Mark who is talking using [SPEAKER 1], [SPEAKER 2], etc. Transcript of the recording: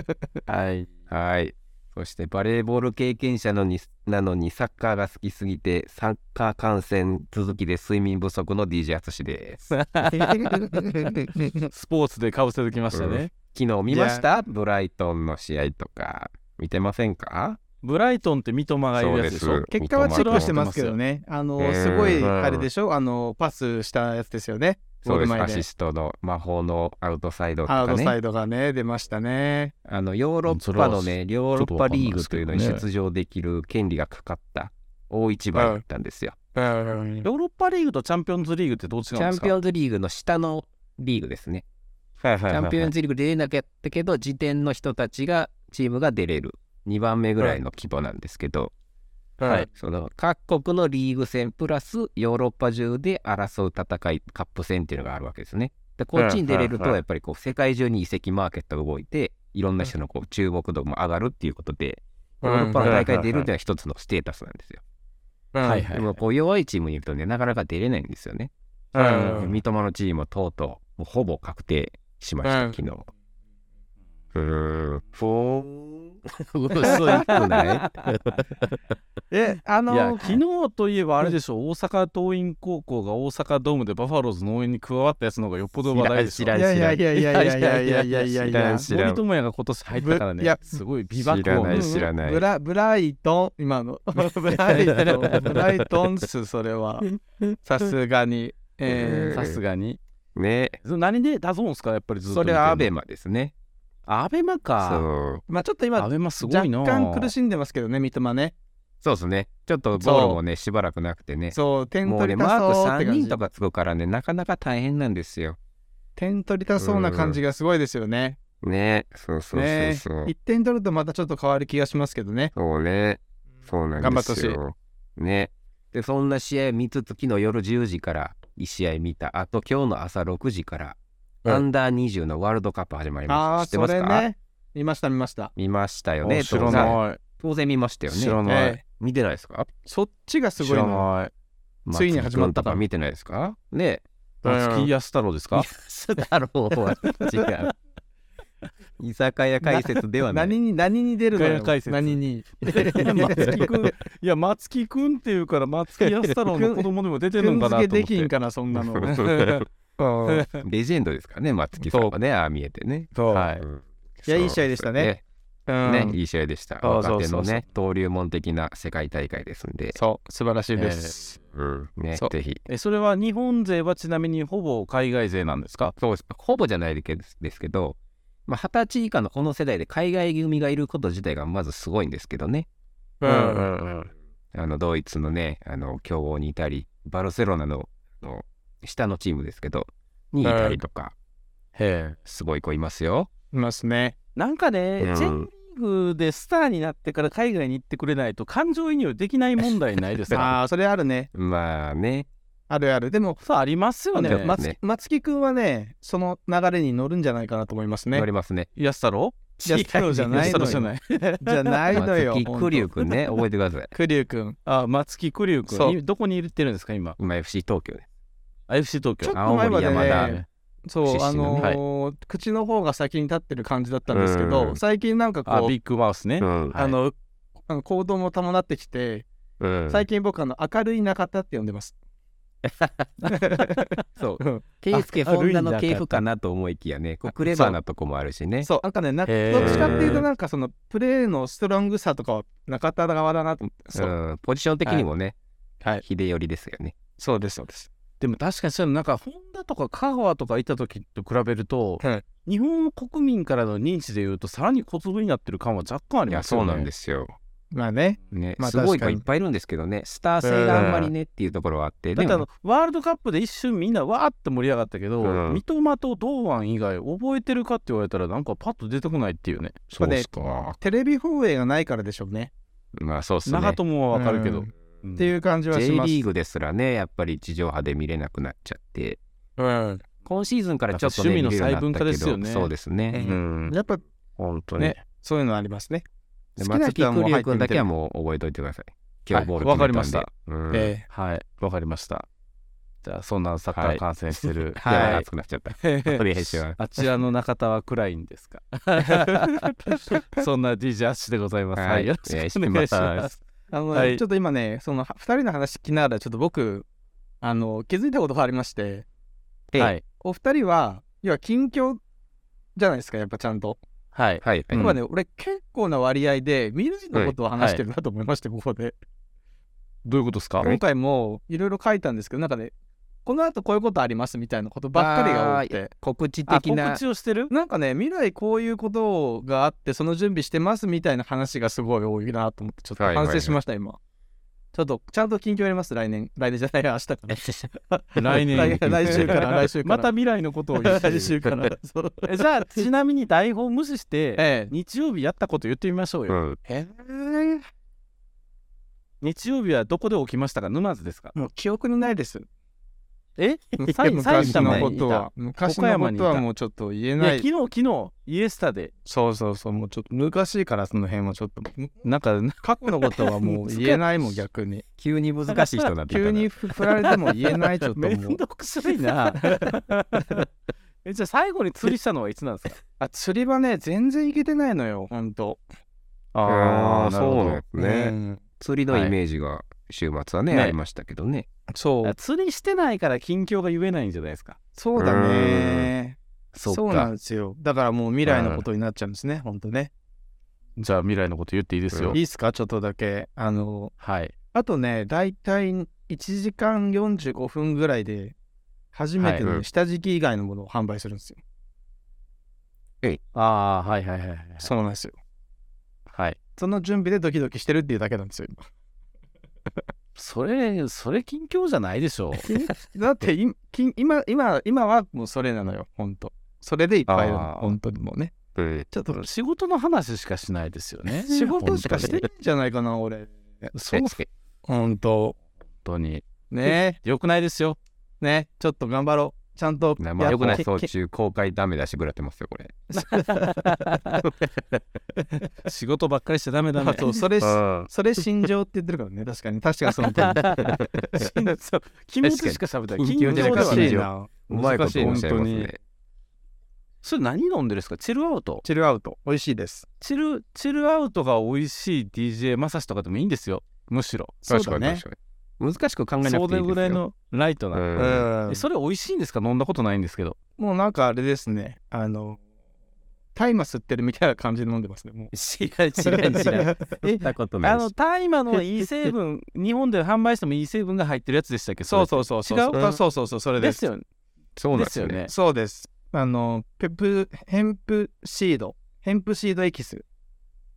[SPEAKER 1] はい。
[SPEAKER 2] はい。そしてバレーボール経験者のになのにサッカーが好きすぎてサッカー観戦続きで睡眠不足の DJ 淳です。
[SPEAKER 1] スポーツでかぶせてきましたね。
[SPEAKER 2] 昨日見ましたブライトンの試合とか見てませんか
[SPEAKER 1] ブライトンって三笘がいるやつでし
[SPEAKER 2] そう
[SPEAKER 1] ょ
[SPEAKER 2] で。
[SPEAKER 3] 結果は
[SPEAKER 2] 三
[SPEAKER 3] ち
[SPEAKER 2] 笘
[SPEAKER 3] ょっとしてますけ どね。あの、
[SPEAKER 2] うん
[SPEAKER 3] すごい、あれでしょあの、パスしたやつですよね。
[SPEAKER 2] そうです
[SPEAKER 3] ゴール
[SPEAKER 2] ア
[SPEAKER 3] 前で
[SPEAKER 2] シストの魔法のアウトサイドと
[SPEAKER 3] アウ
[SPEAKER 2] か
[SPEAKER 3] トサ
[SPEAKER 2] ね
[SPEAKER 3] イドがね、出ましたね。
[SPEAKER 2] あのヨーロッパのねヨーロッパリーグというのに
[SPEAKER 1] ちょっと
[SPEAKER 2] 出
[SPEAKER 1] わかんないですけどね
[SPEAKER 2] 場できる権利がかかった大一番だったんですよ、
[SPEAKER 3] うん
[SPEAKER 1] ヨーロッパリーグとチャンピオンズリーグってどっち
[SPEAKER 2] チ
[SPEAKER 1] な
[SPEAKER 2] ャ
[SPEAKER 1] んです
[SPEAKER 2] ン
[SPEAKER 1] か
[SPEAKER 2] ピオンズリーグの下のリーグですね
[SPEAKER 1] はいはい
[SPEAKER 2] チ
[SPEAKER 1] はい
[SPEAKER 2] ャ
[SPEAKER 1] は
[SPEAKER 2] ン
[SPEAKER 1] い
[SPEAKER 2] ピオンズリーグ出れなかったけど時点の人たちがチームが出れる2番目ぐらいの規模なんですけど、
[SPEAKER 1] はい
[SPEAKER 2] その各国のリーグ戦プラスヨーロッパ中で争う戦いカップ戦っていうのがあるわけですね。でこっちに出れる
[SPEAKER 1] うんうん
[SPEAKER 2] と
[SPEAKER 1] うん
[SPEAKER 2] やっぱりこう世界中に移籍マーケットが動いていろんな人のこう注目度も上がるっていうことでヨーロッパの大会に出るっていうのは一つのステータスなんですよ。
[SPEAKER 1] はいはい
[SPEAKER 2] でもこう弱いチームにいるとねなかなか出れないんですよね。
[SPEAKER 3] うん
[SPEAKER 2] 三笘のチームはとうとうもうほぼ確定しました、
[SPEAKER 3] うん
[SPEAKER 2] 昨日。うーん、フォーン。薄くない
[SPEAKER 3] え、あの
[SPEAKER 1] いや昨日といえばあれでしょ、大阪桐蔭高校が大阪ドームでバファローズの応援に加わったやつの方がよっぽど話題でしょ
[SPEAKER 2] 知らん
[SPEAKER 3] いやいやいやいやいやいやいやいやいやい
[SPEAKER 2] 知ら
[SPEAKER 3] や
[SPEAKER 2] ん知らん
[SPEAKER 1] 森友哉が今年入ったから
[SPEAKER 3] ぶい
[SPEAKER 1] ね
[SPEAKER 3] や
[SPEAKER 1] すごい美爆
[SPEAKER 2] 知
[SPEAKER 1] 音
[SPEAKER 2] らない
[SPEAKER 1] うん
[SPEAKER 2] 知らない
[SPEAKER 3] ブラブライト ン今のブライトンブライトンっすそれはさすがに、えー
[SPEAKER 1] さすがに
[SPEAKER 2] ね
[SPEAKER 1] それ何で出すんすかやっぱりずっと
[SPEAKER 2] それはアベ
[SPEAKER 1] マ
[SPEAKER 2] マですね。
[SPEAKER 1] アベマか
[SPEAKER 2] そう
[SPEAKER 3] まあちょっと
[SPEAKER 1] ア
[SPEAKER 3] 今
[SPEAKER 1] ベマすご
[SPEAKER 3] 若
[SPEAKER 1] いな
[SPEAKER 3] 干苦しんでますけどね三笘ね
[SPEAKER 2] そうですね。ちょっとボールもね、しばらくなくてね。
[SPEAKER 3] そう点
[SPEAKER 2] もう
[SPEAKER 3] 取
[SPEAKER 2] ね、
[SPEAKER 3] り
[SPEAKER 2] マ
[SPEAKER 3] たそう
[SPEAKER 2] ー
[SPEAKER 3] っ
[SPEAKER 2] ク
[SPEAKER 3] て
[SPEAKER 2] 3
[SPEAKER 3] 感
[SPEAKER 2] 人
[SPEAKER 3] じ
[SPEAKER 2] とかつくからね、なかなか大変なんですよ。
[SPEAKER 3] 点取りたそうな感じがすごいですよね
[SPEAKER 2] ねそうそうそう
[SPEAKER 3] ね
[SPEAKER 2] そう。
[SPEAKER 3] 一点取るとまたちょっと変わる気がしますけどね
[SPEAKER 2] そうね。そうなん
[SPEAKER 3] 頑
[SPEAKER 2] で
[SPEAKER 3] 張ってほ
[SPEAKER 2] す
[SPEAKER 3] しい
[SPEAKER 2] よ。ね。で、そんな試合見つつ、昨日夜10時から1試合見た。あと、今日の朝6時から、
[SPEAKER 3] はい
[SPEAKER 2] アンダー20のワールドカップ始まり
[SPEAKER 3] あ
[SPEAKER 2] ま
[SPEAKER 3] あ
[SPEAKER 2] した。知ってま
[SPEAKER 3] そ
[SPEAKER 2] す
[SPEAKER 3] れ
[SPEAKER 2] か、
[SPEAKER 3] ね見ました見ました
[SPEAKER 2] 見ましたよね。
[SPEAKER 1] 知
[SPEAKER 2] 当
[SPEAKER 1] ら
[SPEAKER 2] 然
[SPEAKER 1] ない
[SPEAKER 2] 当然見ましたよね。
[SPEAKER 1] 知らない
[SPEAKER 3] ええ
[SPEAKER 2] 見てないですか
[SPEAKER 3] そっちがすごい
[SPEAKER 1] 知ら
[SPEAKER 3] の
[SPEAKER 1] ない
[SPEAKER 3] ついに始まったか
[SPEAKER 2] 松井君と見てないですかね
[SPEAKER 3] うん
[SPEAKER 1] 松木安太郎ですか
[SPEAKER 2] 安太郎は違う。居酒屋解説ではない。
[SPEAKER 3] 何に何に出るの
[SPEAKER 1] ガヤ
[SPEAKER 3] よ
[SPEAKER 1] 解説
[SPEAKER 3] 何に
[SPEAKER 1] 松木君いや松木君っていうから松木安太郎の子供でも出てる
[SPEAKER 3] 君
[SPEAKER 1] のかなと思っ
[SPEAKER 3] 付け
[SPEAKER 1] て
[SPEAKER 3] できんかなそんなの
[SPEAKER 2] レジェンドですからね、松木さんはね、ああ見えてね。
[SPEAKER 1] そう
[SPEAKER 2] はい。
[SPEAKER 3] いやいい試合でしたね
[SPEAKER 2] そう
[SPEAKER 3] う
[SPEAKER 2] ね。
[SPEAKER 3] ん
[SPEAKER 2] ね、いい試合でした。
[SPEAKER 1] そうそ
[SPEAKER 2] 若
[SPEAKER 1] う
[SPEAKER 2] 手
[SPEAKER 1] そ
[SPEAKER 2] の
[SPEAKER 1] うそう
[SPEAKER 2] ね、登竜門的な世界大会ですんで、
[SPEAKER 3] そう素晴らしいです、
[SPEAKER 2] うんね
[SPEAKER 3] そう、
[SPEAKER 2] ぜひ。
[SPEAKER 1] えそれは日本勢はちなみにほぼ海外勢なんですか
[SPEAKER 2] そうですほぼじゃないけどですけど、まあ、二十歳以下のこの世代で海外組がいること自体がまずすごいんですけどね。
[SPEAKER 3] うん
[SPEAKER 2] あのドイツのね、あの強豪にいたり、バルセロナのあの下のチームですけど、にいたりとか、
[SPEAKER 1] へえ
[SPEAKER 2] すごい子いますよ。
[SPEAKER 3] いますね
[SPEAKER 1] なんかね、
[SPEAKER 2] うん
[SPEAKER 1] チェンリーグでスターになってから海外に行ってくれないと感情移入できない問題ないですか
[SPEAKER 3] ああそれあるね
[SPEAKER 2] まあね、
[SPEAKER 3] あるあるでも
[SPEAKER 1] そうありますよ
[SPEAKER 2] そうだ
[SPEAKER 1] ね
[SPEAKER 2] よ
[SPEAKER 1] ま
[SPEAKER 3] 松木松木君はねその流れに乗るんじゃないかなと思いますね
[SPEAKER 2] 乗りますね。
[SPEAKER 1] 安太郎
[SPEAKER 3] 安太郎じ ゃないの
[SPEAKER 1] 安太
[SPEAKER 3] よ
[SPEAKER 1] 郎じゃない
[SPEAKER 3] じゃないのよ
[SPEAKER 2] 松木玖生くんね、覚えてください。
[SPEAKER 3] クリュウ君
[SPEAKER 1] あ松木玖生
[SPEAKER 3] そう
[SPEAKER 1] 君いどこにいってるんですか今
[SPEAKER 2] 今 FC 東京ね。
[SPEAKER 1] IFC 東
[SPEAKER 3] ちょっ
[SPEAKER 1] 京
[SPEAKER 3] と前まで
[SPEAKER 2] 青森山
[SPEAKER 3] ねそう
[SPEAKER 2] 出
[SPEAKER 3] あ
[SPEAKER 2] 身の
[SPEAKER 3] の
[SPEAKER 2] ね
[SPEAKER 3] ー口の方が先に立ってる感じだったんですけど、
[SPEAKER 2] うん
[SPEAKER 3] 最近なんか
[SPEAKER 1] あ
[SPEAKER 3] こう
[SPEAKER 1] ビッグマウスね、
[SPEAKER 2] ん
[SPEAKER 3] あのあの行動も伴ってきて、最近僕あの明るい中田って呼んでます。
[SPEAKER 2] そう
[SPEAKER 3] うん
[SPEAKER 2] ケイスケ、
[SPEAKER 1] ああ
[SPEAKER 2] ホンダ
[SPEAKER 1] ルインだ
[SPEAKER 2] の
[SPEAKER 1] から
[SPEAKER 2] 系譜かなと思いきやね、こうクレバーなとこもあるしね。
[SPEAKER 3] そうなんかねなど
[SPEAKER 1] へー
[SPEAKER 3] っちかっていうとなんかそのプレーのストロングさとかは中田側だなと思ってそう,、
[SPEAKER 2] うんポジション的にもね、
[SPEAKER 1] はいはい
[SPEAKER 2] 秀頼ですよね。
[SPEAKER 3] そうですそうです。
[SPEAKER 1] でも確かにそういうのなんか本田とか香川とかいた時と比べると、
[SPEAKER 3] はい
[SPEAKER 1] 日本国民からの認知でいうとさらに小粒になってる感は若干あ
[SPEAKER 2] い
[SPEAKER 1] り
[SPEAKER 2] や、
[SPEAKER 1] ます
[SPEAKER 2] そ
[SPEAKER 1] よ
[SPEAKER 2] う
[SPEAKER 1] ね
[SPEAKER 2] なんですよ。
[SPEAKER 3] まあね
[SPEAKER 2] ね、
[SPEAKER 3] まあ
[SPEAKER 2] すごい
[SPEAKER 3] 確
[SPEAKER 2] 子
[SPEAKER 3] か
[SPEAKER 2] い
[SPEAKER 3] に
[SPEAKER 2] っぱいいるんですけどね、スター性があんまりねっていうところはあって、
[SPEAKER 1] だってあ
[SPEAKER 2] も
[SPEAKER 1] のワールドカップで一瞬みんなわーって盛り上がったけど、
[SPEAKER 2] うん
[SPEAKER 1] 三笘と堂安以外覚えてるかって言われたらなんかパッと出てこないっていうね
[SPEAKER 2] そうっすか。
[SPEAKER 3] テレビ放映がないからでしょうね。
[SPEAKER 2] まあそうっすね。
[SPEAKER 1] 長友はわかるけど、
[SPEAKER 3] う
[SPEAKER 1] うん
[SPEAKER 3] っていう感じは
[SPEAKER 2] J
[SPEAKER 3] します。
[SPEAKER 2] リーグですらね、やっぱり地上波で見れなくなっちゃって、
[SPEAKER 3] うん、
[SPEAKER 2] 今シーズンからちょっと、ね、
[SPEAKER 1] 趣味の
[SPEAKER 2] 見れるようになったけど
[SPEAKER 1] 細分化ですよね
[SPEAKER 2] そうですね。
[SPEAKER 3] うんやっぱ
[SPEAKER 2] 本当
[SPEAKER 3] ねそういうのありますね。
[SPEAKER 2] で
[SPEAKER 3] 好きな
[SPEAKER 2] 松木
[SPEAKER 3] 人はもう
[SPEAKER 2] 玖生
[SPEAKER 3] 入ってみ
[SPEAKER 2] 君
[SPEAKER 3] て
[SPEAKER 2] だけはもう覚えておいてください。今日ゴール
[SPEAKER 1] はい
[SPEAKER 2] 決めたんで。
[SPEAKER 1] わかりまし
[SPEAKER 2] う
[SPEAKER 1] た
[SPEAKER 2] ん。
[SPEAKER 3] え
[SPEAKER 1] はいわかりましたじゃあそんなサッカ
[SPEAKER 2] は
[SPEAKER 1] ー
[SPEAKER 2] い
[SPEAKER 1] 観戦してる、
[SPEAKER 2] はい。
[SPEAKER 1] はい
[SPEAKER 2] 熱くなっちゃった。
[SPEAKER 3] え
[SPEAKER 2] お願いします。
[SPEAKER 1] あちらの中田は暗いんですか そんな DJ アッシュでございます、は、
[SPEAKER 2] はいい
[SPEAKER 1] よろしくお願いし
[SPEAKER 2] お願いし
[SPEAKER 1] ま
[SPEAKER 2] ます
[SPEAKER 3] あの、
[SPEAKER 1] はい
[SPEAKER 3] ちょっと今ね、そのは二人の話聞きながら、ちょっと僕、あの、気づいたことがありまして、
[SPEAKER 2] ええ
[SPEAKER 1] はい
[SPEAKER 3] お二人は、要は近況じゃないですか、やっぱちゃんと。
[SPEAKER 1] は
[SPEAKER 2] は
[SPEAKER 1] い。
[SPEAKER 2] いはい。
[SPEAKER 1] うん
[SPEAKER 3] 今ね、俺結構な割合で未来のことを話してるなと思いまして、ここで。
[SPEAKER 1] どういうことですか
[SPEAKER 3] 今回もいろいろ書いたんですけど、なんかね、この後こういうことありますみたいなことばっかりが多くて。
[SPEAKER 2] 告知
[SPEAKER 1] あ
[SPEAKER 2] 的な
[SPEAKER 1] 告知をしてる
[SPEAKER 3] なんかね、未来こういうことがあって、その準備してますみたいな話がすごい多いなと思って、ちょっと
[SPEAKER 2] はいはいはい
[SPEAKER 3] 反省しました、今。ちょっと、ちゃんと近況やります、来年。来年じゃない、明日から。
[SPEAKER 1] 来年
[SPEAKER 3] 来。来週 から、 来週から。
[SPEAKER 1] また未来のことを言ってる
[SPEAKER 3] 来 週から。そう
[SPEAKER 1] えじゃあ、ちなみに台本無視して、
[SPEAKER 3] ええ。
[SPEAKER 1] 日曜日やったこと言ってみましょ う
[SPEAKER 2] う
[SPEAKER 1] よ。
[SPEAKER 2] ん
[SPEAKER 3] え
[SPEAKER 1] 日曜日はどこで起きましたか沼津ですか
[SPEAKER 3] もう記憶にないです。
[SPEAKER 1] え
[SPEAKER 3] いや昔の
[SPEAKER 1] こ
[SPEAKER 3] こと
[SPEAKER 1] と
[SPEAKER 3] は
[SPEAKER 1] は。
[SPEAKER 3] 昔のことはもうちょっと言え
[SPEAKER 1] い
[SPEAKER 3] な
[SPEAKER 1] や、
[SPEAKER 3] い
[SPEAKER 1] 昨日、昨日、イエスタで。
[SPEAKER 3] そうそうそうもうちょっと難しいからその辺はちょっと
[SPEAKER 1] なんか、
[SPEAKER 3] 過去のこと はもう言えないもん逆に
[SPEAKER 2] 急に難しい人になってきたな
[SPEAKER 3] 急に振られても言えないちょっと も
[SPEAKER 1] めん
[SPEAKER 3] う
[SPEAKER 1] どくさい な。えじゃあ、最後に釣りしたのはいつなんですか
[SPEAKER 3] あ釣り場ね全然行けてないのよほんと
[SPEAKER 2] ああ
[SPEAKER 1] ー
[SPEAKER 2] そうなん
[SPEAKER 1] な
[SPEAKER 2] で
[SPEAKER 1] る
[SPEAKER 2] すね
[SPEAKER 3] ん
[SPEAKER 2] 釣りのイメージが週末はね
[SPEAKER 1] ね
[SPEAKER 2] ありましたけどね
[SPEAKER 3] そ
[SPEAKER 1] ほど
[SPEAKER 3] う
[SPEAKER 1] 釣りしてないから近況が言えないんじゃないですか。
[SPEAKER 3] そうだね
[SPEAKER 2] そっ
[SPEAKER 3] そうなん
[SPEAKER 2] か
[SPEAKER 3] ですよだからもう未来のことになっちゃうんですねほんとね
[SPEAKER 1] じゃあ、未来のこと言っていいですよ。
[SPEAKER 2] うん
[SPEAKER 3] いいっすかちょっとだけあの
[SPEAKER 1] はい。
[SPEAKER 3] あとね、だいたい1時間45分ぐらいで、初めて
[SPEAKER 2] はい
[SPEAKER 3] の
[SPEAKER 2] う
[SPEAKER 3] ね
[SPEAKER 2] ん
[SPEAKER 3] 下敷き以外のものを販売するんですよ。
[SPEAKER 1] ああ、はいはいはいはい。
[SPEAKER 3] そうなんですよ。
[SPEAKER 1] はい。
[SPEAKER 3] その準備でドキドキしてるっていうだけなんですよ、
[SPEAKER 1] それ、それ近況じゃないでしょう。
[SPEAKER 3] 今。だってい、き今、今、今はもうそれなのよ、ほんと。それでいっぱいなの
[SPEAKER 2] あー
[SPEAKER 3] ほんとにもうね。
[SPEAKER 2] うん
[SPEAKER 1] ちょっと仕事の話しかしないです よね。
[SPEAKER 3] 仕事しかして
[SPEAKER 1] る
[SPEAKER 3] ないんじゃないかな、俺。
[SPEAKER 1] そう本
[SPEAKER 2] え
[SPEAKER 3] ほんと。
[SPEAKER 1] 当に。
[SPEAKER 3] ね
[SPEAKER 1] よくないですよ。
[SPEAKER 3] え、ねえ、ちょっと頑張ろう。ちゃんと。
[SPEAKER 2] 生
[SPEAKER 3] やっ
[SPEAKER 2] 放
[SPEAKER 3] け
[SPEAKER 2] 送
[SPEAKER 3] け
[SPEAKER 2] 中公開ダメ出し食らってますよこれ
[SPEAKER 1] 仕事ばっかりしちゃダ メだ
[SPEAKER 3] あ
[SPEAKER 1] ね。
[SPEAKER 3] そう、それ、
[SPEAKER 2] うん
[SPEAKER 3] それ心情って言ってるからね、確かに。確かにその 通り。
[SPEAKER 1] そう気持ちしか喋ってない。
[SPEAKER 2] 確かに緊急じゃなくて
[SPEAKER 1] 緊張で は
[SPEAKER 2] 心情
[SPEAKER 1] な
[SPEAKER 2] うまいことおっしゃいます
[SPEAKER 3] 難しい
[SPEAKER 2] ね
[SPEAKER 1] それ何飲んでるんですかチルアウト。
[SPEAKER 3] チルアウト、美味しいです。
[SPEAKER 1] チル、チルアウトが美味しい DJ マサシとかでもいいんですよ。むしろ。
[SPEAKER 3] そうだね。
[SPEAKER 2] 確かに難しく考えなくてい
[SPEAKER 1] そ
[SPEAKER 2] いですよ
[SPEAKER 1] れぐらいのライト
[SPEAKER 2] う
[SPEAKER 1] な。
[SPEAKER 2] ん
[SPEAKER 3] うん
[SPEAKER 1] えそれ美味しいんですか飲んだことないんですけど。
[SPEAKER 3] もうなんかあれですね、あの、大麻吸ってるみたいな感じで飲んでますね、もう。
[SPEAKER 1] 違う違
[SPEAKER 3] う。
[SPEAKER 2] 行ったことな
[SPEAKER 1] あ
[SPEAKER 2] いし
[SPEAKER 1] の、大麻の E 成分、 日本で販売しても E 成分が入ってるやつでしたっけ
[SPEAKER 3] そう
[SPEAKER 1] う
[SPEAKER 3] そう そうそう。
[SPEAKER 1] 違
[SPEAKER 2] う
[SPEAKER 3] そうそうそう、それで。
[SPEAKER 1] ですすよね。
[SPEAKER 2] そうなんですよ
[SPEAKER 1] ですよ
[SPEAKER 2] ね
[SPEAKER 1] ね
[SPEAKER 3] そうです。あの、ペプ、ヘンプシード、ヘンプシードエキスっ